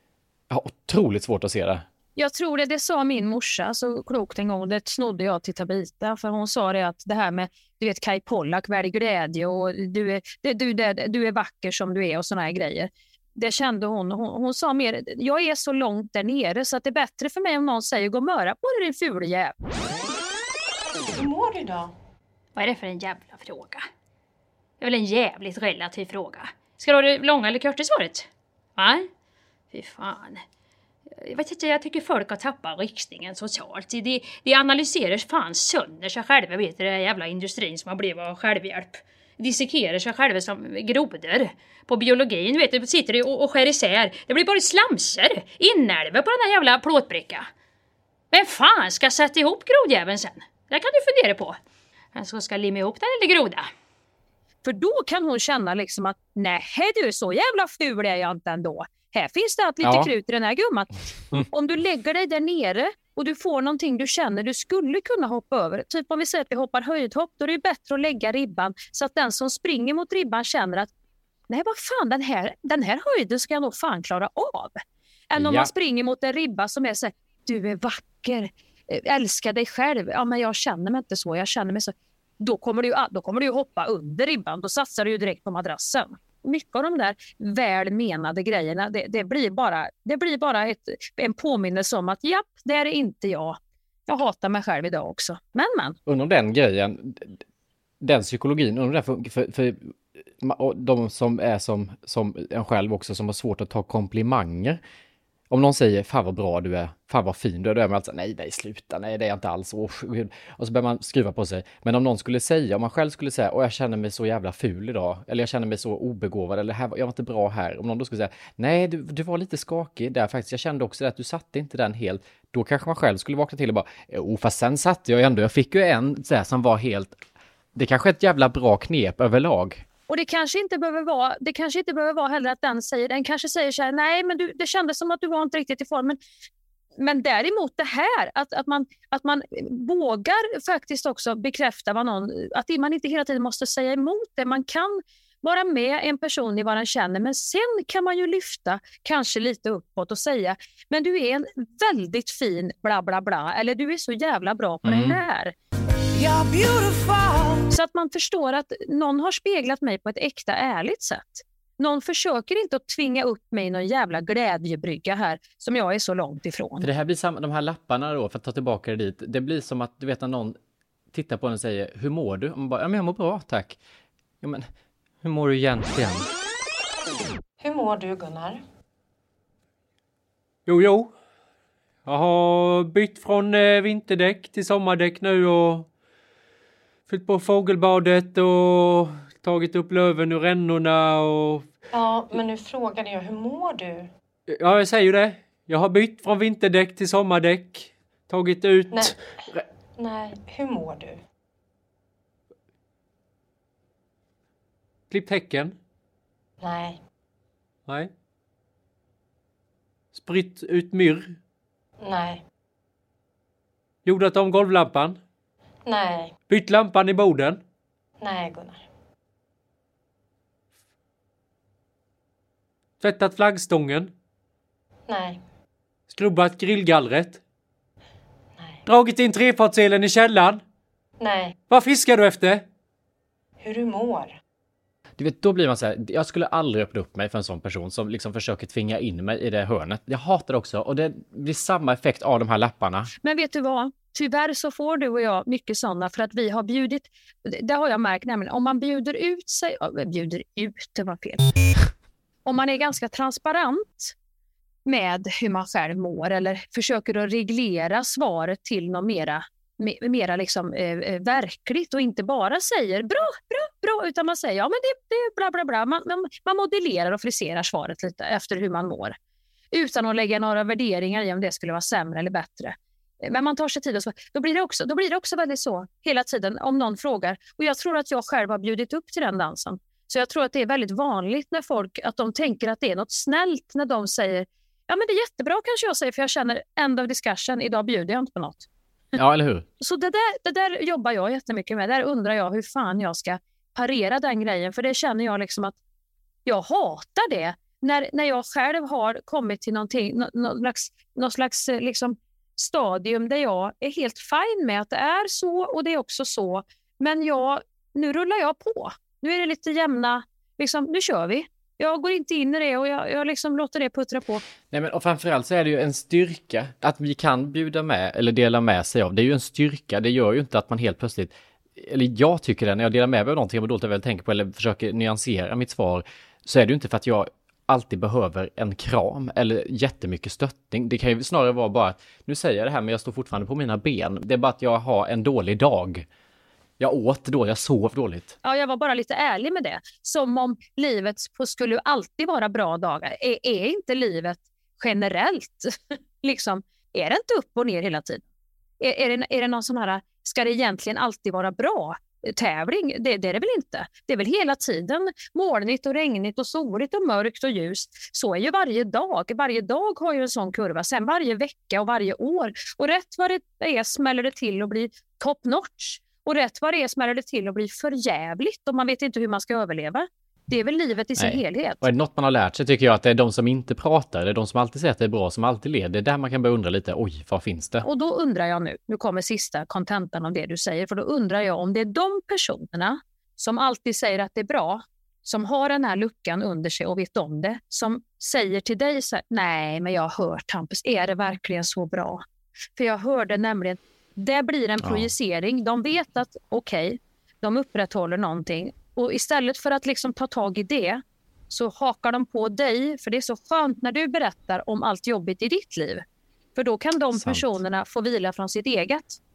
Jag har otroligt svårt att se det. Jag tror det, det sa min morsa så klokt en gång. Det snodde jag till Tabita. För hon sa det att det här med du vet Kai Pollak, välj glädje och du är, det, du, du är vacker som du är och såna här grejer. Det kände hon. hon. Hon sa mer, jag är så långt där nere så att det är bättre för mig om någon säger gå och möra på dig din ful jävel. Hur mår du idag? Vad är det för en jävla fråga? Det är väl en jävligt relativ fråga. Ska du ha det långa eller korta svaret? Va? Fy fan. Jag vet inte, jag tycker folk har tappat riktningen socialt. De, de analyserar fan sönder sig själva, vet du, den jävla industrin som har blivit av självhjälp. Dissekerar sig själva som grodor. På biologin, vet du, sitter de och, och skär isär. Det blir bara slamser, inälvor på den här jävla plåtbricka. Vem fan ska sätta ihop grodjäveln sen? Det kan du fundera på. Vem som ska limma ihop den lilla groda? För då kan hon känna liksom att nej du, så jävla ful är jag inte ändå. Här finns det allt lite Ja. krut i den här gumman. Om du lägger dig där nere och du får någonting du känner du skulle kunna hoppa över. Typ om vi säger att vi hoppar höjdhopp, då är det bättre att lägga ribban så att den som springer mot ribban känner att nej vad fan den här, den här höjden ska jag nog fan klara av. Än om Ja. man springer mot en ribba som är så här, du är vacker, eh, älska dig själv. Ja men jag känner mig inte så, jag känner mig så. Då kommer du, då kommer du hoppa under ribban, då satsar du direkt på madrassen. Mycket av de där väl menade grejerna, det, det blir bara, det blir bara ett, en påminnelse om att japp, det är inte jag. Jag hatar mig själv idag också. Men men. Undrar den grejen, den psykologin, undrar för, för, för de som är som, som en själv också, som har svårt att ta komplimanger. Om någon säger fan vad bra du är, fan vad fin du är, då är man alltså nej, nej, sluta, nej, det är jag inte alls. Och, och så börjar man skruva på sig. Men om någon skulle säga, om man själv skulle säga, åh jag känner mig så jävla ful idag, eller jag känner mig så obegåvad, eller här, jag var inte bra här. Om någon då skulle säga, nej, du, du var lite skakig där faktiskt, jag kände också det att du satte inte den helt. Då kanske man själv skulle vakna till och bara, jo, fast sen satte jag ändå, jag fick ju en så här, som var helt, det kanske är ett jävla bra knep överlag. Och det kanske inte behöver vara, det kanske inte behöver vara heller att den säger, den kanske säger så här, nej men du, det kändes som att du var inte riktigt i form. Men, men däremot det här, att, att, man, att man vågar faktiskt också bekräfta vad någon, att man inte hela tiden måste säga emot det. Man kan vara med en person i vad den känner, men sen kan man ju lyfta kanske lite uppåt och säga, men du är en väldigt fin bla bla bla, eller du är så jävla bra på Mm. det här. Så att man förstår att någon har speglat mig på ett äkta, ärligt sätt. Någon försöker inte att tvinga upp mig i någon jävla glädjebrygga här som jag är så långt ifrån. För det här blir samma, de här lapparna då, för att ta tillbaka det dit, det blir som att du vet när någon tittar på en och säger hur mår du? Och man bara, ja men jag mår bra tack. Ja men hur mår du egentligen? Hur mår du Gunnar? Jo, jo. Jag har bytt från eh, vinterdäck till sommardäck nu och fyllt på fågelbadet och tagit upp löven ur rännorna och... Ja, men nu frågade jag hur mår du? Ja, jag säger ju det. Jag har bytt från vinterdäck till sommardäck. Tagit ut... Nej. Nej, hur mår du? Klippt häcken. Nej, Nej. Spritt ut myrr. nej, Jordat om golvlampan. Nej, Bytt lampan i boden. nej Gunnar. Tvättat flaggstången. Nej, Skrubbat grillgallret. Dragit in trefartselen i källaren. nej, Vad fiskar du efter? hur du mår. Du vet, då blir man så här, jag skulle aldrig öppna upp mig för en sån person som liksom försöker tvinga in mig i det hörnet. Jag hatar det också och det blir samma effekt av de här lapparna. Men vet du vad? Tyvärr så får du och jag mycket sådana för att vi har bjudit, det har jag märkt nämligen, om man bjuder ut sig, bjuder ut, det var fel. Om man är ganska transparent med hur man själv mår eller försöker att reglera svaret till något mera, mera liksom, eh, eh, verkligt och inte bara säger bra, bra, bra, utan man säger ja men det, det är bla bla bla. Man, man, man modellerar och friserar svaret lite efter hur man mår. Utan att lägga några värderingar i om det skulle vara sämre eller bättre. Eh, men man tar sig tid och så, då blir det också, då blir det också väldigt så hela tiden om någon frågar. Och jag tror att jag själv har bjudit upp till den dansen. Så jag tror att det är väldigt vanligt när folk, att de tänker att det är något snällt när de säger ja men det är jättebra kanske jag säger för jag känner end of discussion, idag bjuder jag inte på något. Ja, eller hur? Så det där, det där jobbar jag jättemycket med. Där undrar jag hur fan jag ska parera den grejen. För det känner jag liksom att jag hatar det. När, när jag själv har kommit till någonting, nå, nå, slags, någon slags eh, liksom, stadium där jag är helt fine med att det är så och det är också så. Men jag, nu rullar jag på. Nu är det lite jämna, liksom, nu kör vi. Jag går inte in i det och jag, jag liksom låter det puttra på. Nej men och framförallt så är det ju en styrka att vi kan bjuda med eller dela med sig av. Det är ju en styrka. Det gör ju inte att man helt plötsligt, eller jag tycker det när jag delar med mig av någonting jag dåligt väl tänker på eller försöker nyansera mitt svar, så är det ju inte för att jag alltid behöver en kram eller jättemycket stöttning. Det kan ju snarare vara bara att nu säger jag det här men jag står fortfarande på mina ben. Det är bara att jag har en dålig dag. Jag åt då, jag sov dåligt. Ja, jag var bara lite ärlig med det. Som om livet skulle alltid vara bra dagar. Är, är inte livet generellt, liksom, är det inte upp och ner hela tiden? Är, är, det, är det någon sån här, ska det egentligen alltid vara bra-tävling? Eh, det, det är det väl inte. Det är väl hela tiden molnigt och regnigt och soligt och mörkt och ljust. Så är ju varje dag. Varje dag har ju en sån kurva. Sen varje vecka och varje år. Och rätt vad det är smäller det till och blir top notch. Och rätt vad det är smäller det till och blir för jävligt och man vet inte hur man ska överleva. Det är väl livet i sin Nej. helhet. Och är det något man har lärt sig tycker jag att det är de som inte pratar, det är de som alltid säger att det är bra, som alltid leder. Det är där man kan börja undra lite, oj, vad finns det? Och då undrar jag nu, nu kommer sista kontentan av det du säger, för då undrar jag om det är de personerna som alltid säger att det är bra, som har den här luckan under sig och vet om det, som säger till dig så här, nej, men jag har hört Hampus, är det verkligen så bra? För jag hörde nämligen, det blir en Ja. projicering. De vet att okej, de upprätthåller någonting och istället för att liksom ta tag i det så hakar de på dig, för det är så skönt när du berättar om allt jobbigt i ditt liv. För då kan de Sant. personerna få vila från sitt eget.